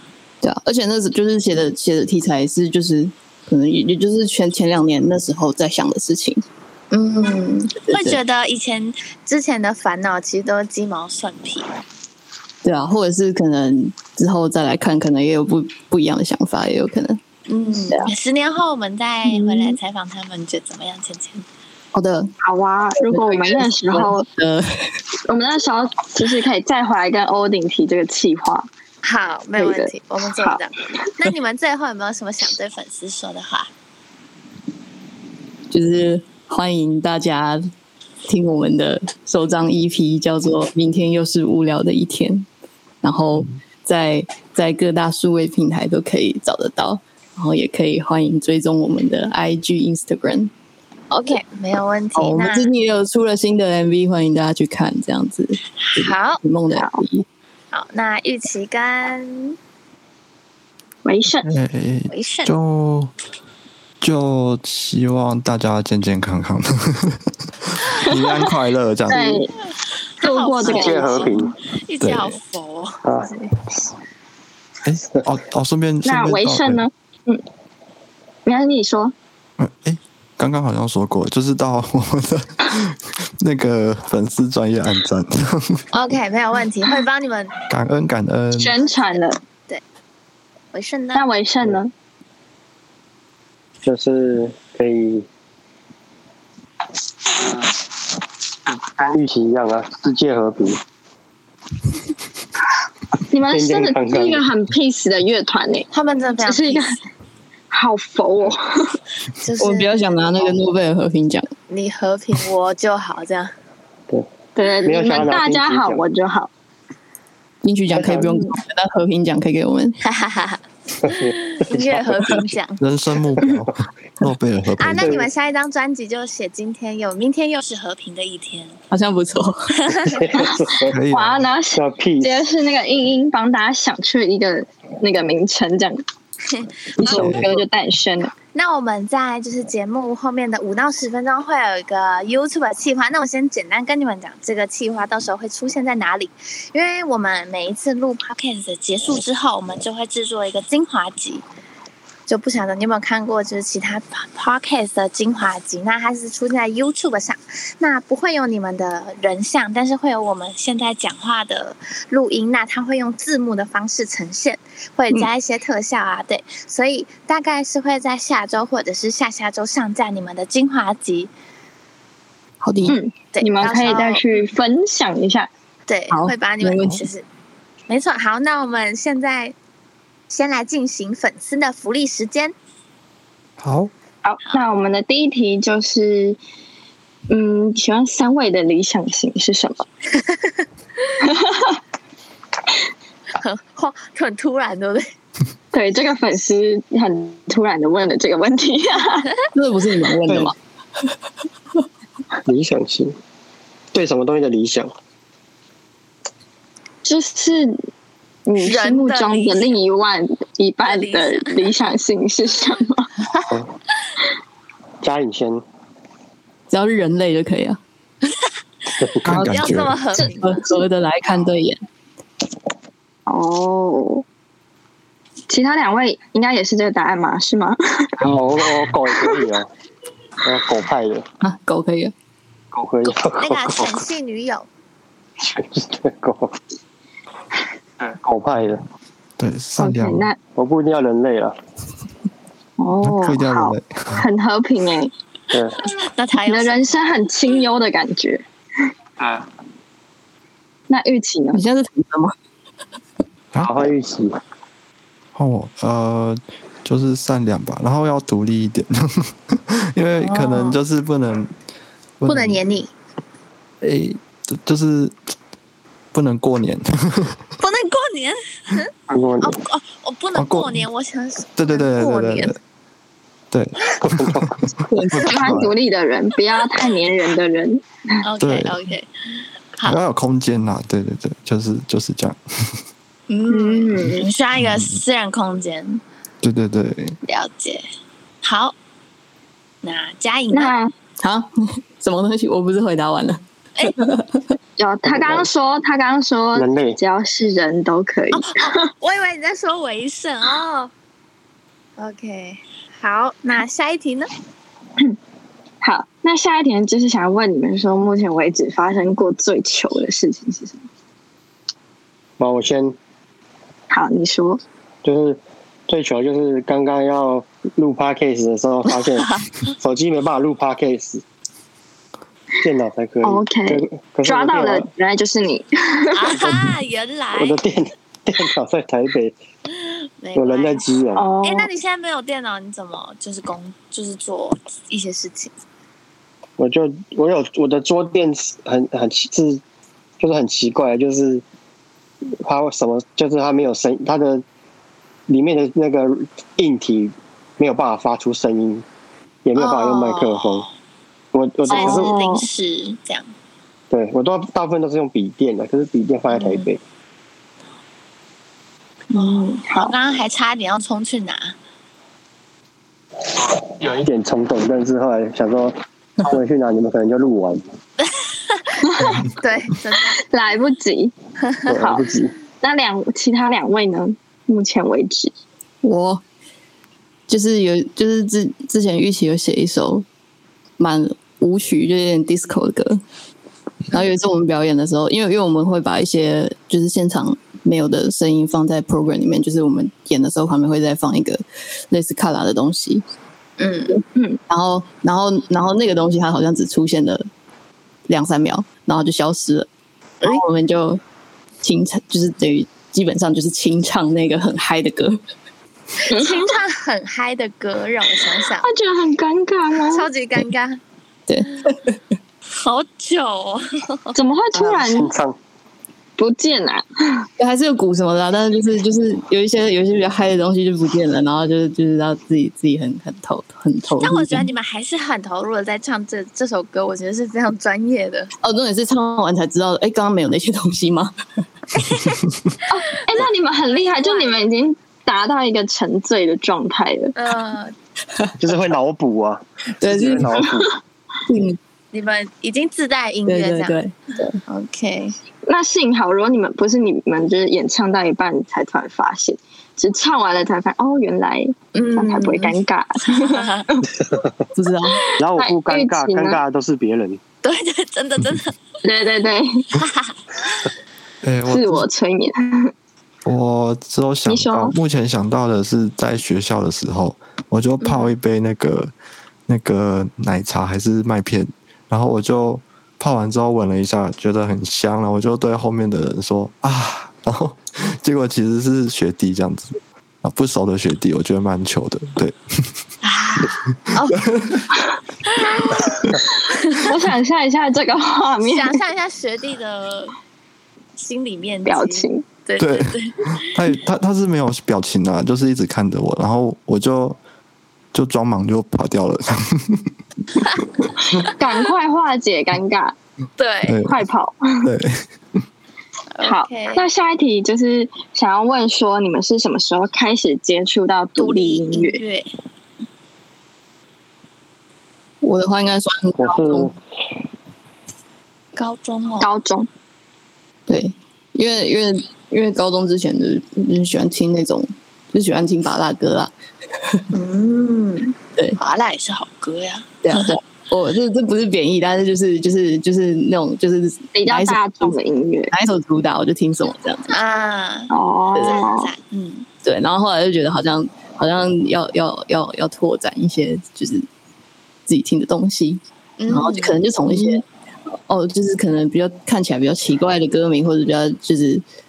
对啊，而且那时就是写的写的题材是就是可能也也就是前前两年那时候在想的事情，嗯，会对觉得以前之前的烦恼其实都是鸡毛蒜皮。对啊，或者是可能之后再来看，可能也有不不一样的想法，也有可能。嗯对啊，十年后我们再回来采访他们，你觉得怎么样？芊芊，好的，好啊，如果我们那时候，呃，我们那时候就是可以再回来跟欧鼎提这个计划，好，没有问题，我们做好得到。那你们最后有没有什么想对粉丝说的话？就是欢迎大家听我们的首张 EP，叫做《明天又是无聊的一天》，然后在在各大数位平台都可以找得到，然后也可以欢迎追踪我们的 IG、Instagram。 OK，没有问题。哦，我们那最近也有出了新的 MV，欢迎大家去看，这样子。好梦的 MV，好，那玉琪跟没事，哎、维胜，就就希望大家健健 康康，平安快乐这样在子。度过这个世疫界和情。平玉琪对好佛哦、啊！哎、哦哦，顺便顺那便维到胜呢？嗯，没关系，你说。嗯，哎，刚刚好像说过，就是到我们的那个粉丝专业按赞， OK，没有问题，会帮你们感恩感恩。宣传了，维胜呢。那维胜呢？就是可以，嗯呃跟预期一样啊，世界 和平。你们真的健健康康是一个很 peace 的乐团呢，他们真的非常只是一个好佛哦。就是我比较想拿那个诺贝尔和平奖。你和平我就好这 样。 对，没有你想要们拿大家金曲好，奖我就好。金曲奖可以不用给我们，但和平奖可以给我们。哈哈哈哈！音乐和平奖人生目标，诺贝尔和平啊，那奖你们下一张专辑就写今天有，明天又是和平的一天。好像不错。可以啊哇，然后直叫 peace，接是那个英英帮大家想出一个那个名称， 这样一首歌就诞生了。那我们在就是节目后面的五到十分钟会有一个 YouTube 的企划，那我先简单跟你们讲这个企划到时候会出现在哪里，因为我们每一次录 Podcast 结束之后，我们就会制作一个精华集。就不晓得你有没有看过，就是其他 podcast 的精华集，那它是出现在 YouTube 上，那不会有你们的人像，但是会有我们现在讲话的录音，那它会用字幕的方式呈现，会加一些特效啊，对，所以大概是会在下周或者是下下周上架你们的精华集， 好的，嗯，对，你们到时可以候再去分享一下。对，好会把你们没问题就是没错。好，那我们现在先来进行粉丝的福利时间。好，好，那我们的第一题就是，嗯，请问三位的理想型是什么？很 哇，很突然，对不对？对，这个粉丝很突然的问了这个问题、这不是你们问的吗？理想型，对什么东西的理想？就是你心目中的另一半一半的人理想型是什么？ 嘉颖先，只要是人类就可以了，看不感要觉这。么和平。合合得来看对眼。哦，其他两位应该也是这个答案吗？是吗？然后我我狗也可 以哦，我狗派的啊，狗可以了，狗可以，狗那个狗犬系女友， 对狗，对狗派的，对，善良 OK，，那我不一定要人类啊，哦，不一定要好人，类。很和平 哎、嗯对，那他你有的人生很清幽的感觉。那玉琪呢 你？现在是躺着吗？好换预期，换我，呃，就是善良吧，然后要独立一点，因为可能就是不能不能黏你，诶、就就是不能过年。不能过年如果哦哦，我不能哦过过年，我想说对对对过对对年对。对，喜欢独立的人，不要太粘人的 人。 OK 对 OK，好要有空间呐，对对对，就是就是这样，嗯，你需要一个私人空间，对对对，了解。好，那佳颖呢，那啊， 什么东西？我不是回答完了。有呃他刚刚说，他刚刚说，人类只要是人都可以。我以为你在说维胜哦。OK，好，那下一题呢？好，那下一点就是想问你们说，目前为止发生过最糗的事情是什么？好，我先好，你说。就是最糗，就是刚刚要录 podcast 的时候，发现手机没办法录 podcast，电脑才可以。 OK 可可是我抓的到电了脑，，原来就是你。啊哈，原来我的电 电脑在台北，没我人在啊关系。基隆。哦哎，那你现在没有电脑，你怎么就是工就是做一些事情？我就我有我的桌垫是很很奇是就是很奇怪，就是它为什么就是它没有声，它的里面的那个硬体没有办法发出声音，也没有办法用麦克风。我我所以可是是哦零食这样。对我都大部分都是用笔电的，可是笔电放在台北，嗯，我好，刚刚还差一点要冲去拿，有一点冲动，但是后来想说。回去拿，你们可能就录完，对，真的 来不及。对来不及。那两其他两位呢？目前为止，我就是有，就是之之前玉琪有写一首蛮舞曲，就有点 disco 的歌。然后有一次我们表演的时候，因为因为我们会把一些就是现场没有的声音放在 program 里面，就是我们演的时候旁边会再放一个类似卡拉的东西。嗯，然后然后然后那个东西它好像只出现了两三秒，然后就消失了。然后我们就清唱，就是等于基本上就是清唱那个很嗨的歌。清唱很嗨的歌，让我想想，他觉得很尴尬啊吗？超级尴尬，对，好久、哦， 怎么会突然清唱，不见 啊？还是有鼓什么的啊、但是就是就是有一些有一些比较嗨的东西就不见了，然后就是就是要自己自己很很投很投入。但我觉得你们还是很投入的在唱这这首歌，我觉得是非常专业的。哦，重点是唱完才知道，哎，刚刚没有那些东 西吗？哎、那你们很厉害，就你们已经达到一个沉醉的状态了。呃，就是会脑补啊，对，就就是是脑补。嗯，你们已经自带音乐对这对样对， o k 那幸好，如果你们不是你们就是演唱到一半才突然发现，只唱完了才发现，哦，原来这嗯样才不会尴尬。不知道。然后我不尴尬，那玉琴呢尴尬的都是别人。 对对，真的真的， 对对对，哎、自我我催眠。我只有想你到说，目前想到的是在学校的时候，我就泡一杯那个、那个奶茶还是麦片，然后我就泡完之后闻了一下，觉得很香，然后我就对后面的人说啊，然后 结果其实是学弟这样子。啊，不熟的学弟，我觉得蛮糗的。对， 我想象一下这个画面想象一下学弟的心里面表，情，对对对，他也他他是没有表情啊，就是一直看着我，然后我就就装忙就跑掉了。赶快化解尴尬，对对快跑！ 对，好 OK 那下一题就是想要问说，你们是什么时候开始接触到独立音乐？乐，我的话应该算我高中是高中哦，高中对，因为因为因为高中之前就是就是喜欢听那种，就喜欢听八大歌啊。嗯，对麻辣也是好歌呀，对啊， 对啊我这这不是贬义，但是就是就是就是那种就是比较哪一首大众的音乐哪一首主打我就听什么这样子。啊，哦。赞，嗯，对，然后后来就觉得好像好像要要要要拓展一些就是自己听的东西，然然后就可能就从一些、嗯哦，就是可能比较看起来比较奇怪的歌名，或者比较就是